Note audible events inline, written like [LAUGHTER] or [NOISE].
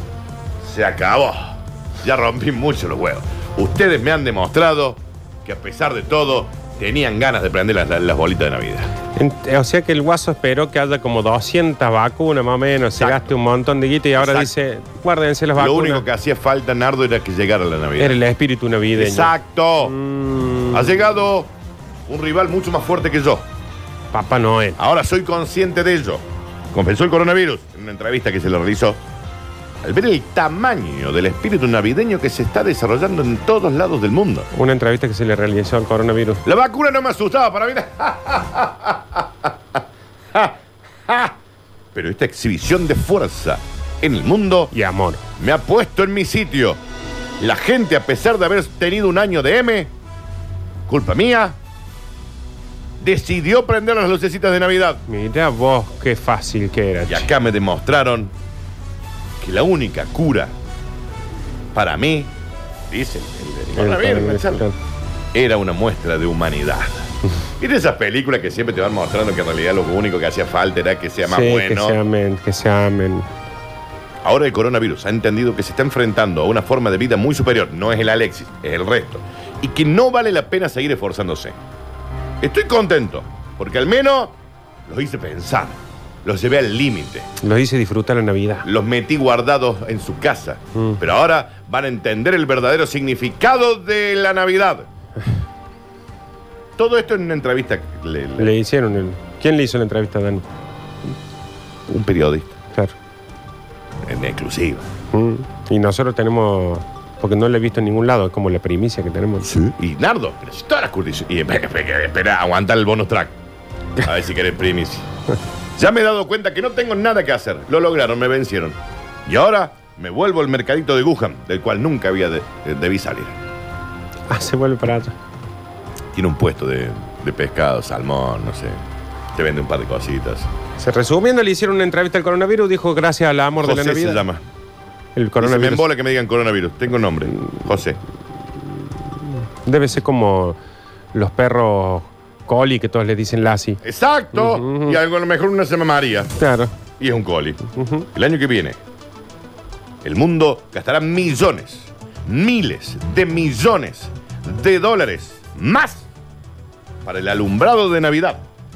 Se acabó. Ya rompí mucho los huevos. Ustedes me han demostrado que a pesar de todo, tenían ganas de prender las, las- las bolitas de Navidad. Ent- eh, O sea que el guaso esperó que haya como 200 vacunas más o menos, se Exacto. gaste un montón de guita y ahora Exacto. dice, guárdense las Lo vacunas. único que hacía falta, Nardo, era que llegara la Navidad. Era el espíritu navideño. Exacto. Mm, Ha llegado un rival mucho más fuerte que yo. Papá Noel. Ahora soy consciente de ello. Confesó el coronavirus en una entrevista que se le realizó. Al ver el tamaño del espíritu navideño que se está desarrollando en todos lados del mundo. Una entrevista que se le realizó al coronavirus. La vacuna no me asustaba para mí. [LAUGHS] Pero esta exhibición de fuerza en el mundo Y amor. me ha puesto en mi sitio. La gente, a pesar de haber tenido un año de M, culpa mía, decidió prender las lucecitas de Navidad. Mira vos qué fácil que era. Y che. acá me demostraron que la única cura para mí, dice el- el- el- El el- coronavirus, claro. era una muestra de [LAUGHS] humanidad. Y de esas películas que siempre te van mostrando que en realidad lo único que hacía falta era que sea más Sí, bueno. que se amen, que se amen. Ahora el coronavirus ha entendido que se está enfrentando a una forma de vida muy superior. No es el Alexis, es el resto. Y que no vale la pena seguir esforzándose. Estoy contento, porque al menos los hice pensar. Los llevé al límite. Los hice disfrutar la Navidad. Los metí guardados en su casa. Pero ahora van a entender el verdadero significado de la Navidad. Todo esto en una entrevista que le- le- Le hicieron el. ¿Quién le hizo la entrevista a Dani? un periodista Claro. en exclusiva. Mm. Y nosotros tenemos. Porque no lo he visto en ningún lado, es como la primicia que tenemos. Y Nardo, pero si todas las curtis. Y espera, espera, espera, aguanta el bonus track. A ver si querés [LAUGHS] primis. Ya me he dado cuenta que no tengo nada que hacer. Lo lograron, me vencieron. Y ahora me vuelvo al mercadito de Wuhan, del cual nunca había de- eh, debí salir. Ah, se vuelve para allá. Tiene un puesto de, de pescado, salmón, no sé. Te vende un par de cositas. Se resumiendo, le hicieron una entrevista al coronavirus, dijo gracias al amor de la José Navidad. se llama. Dice, El me coronavirus. embola que me digan coronavirus. Tengo nombre. José. Debe ser como los perros coli que todos le dicen Lassie. Exacto. Y algo a lo mejor una se llama María. Claro. Y es un coli. El año que viene, el mundo gastará millones, miles de millones de dólares más para el alumbrado de Navidad,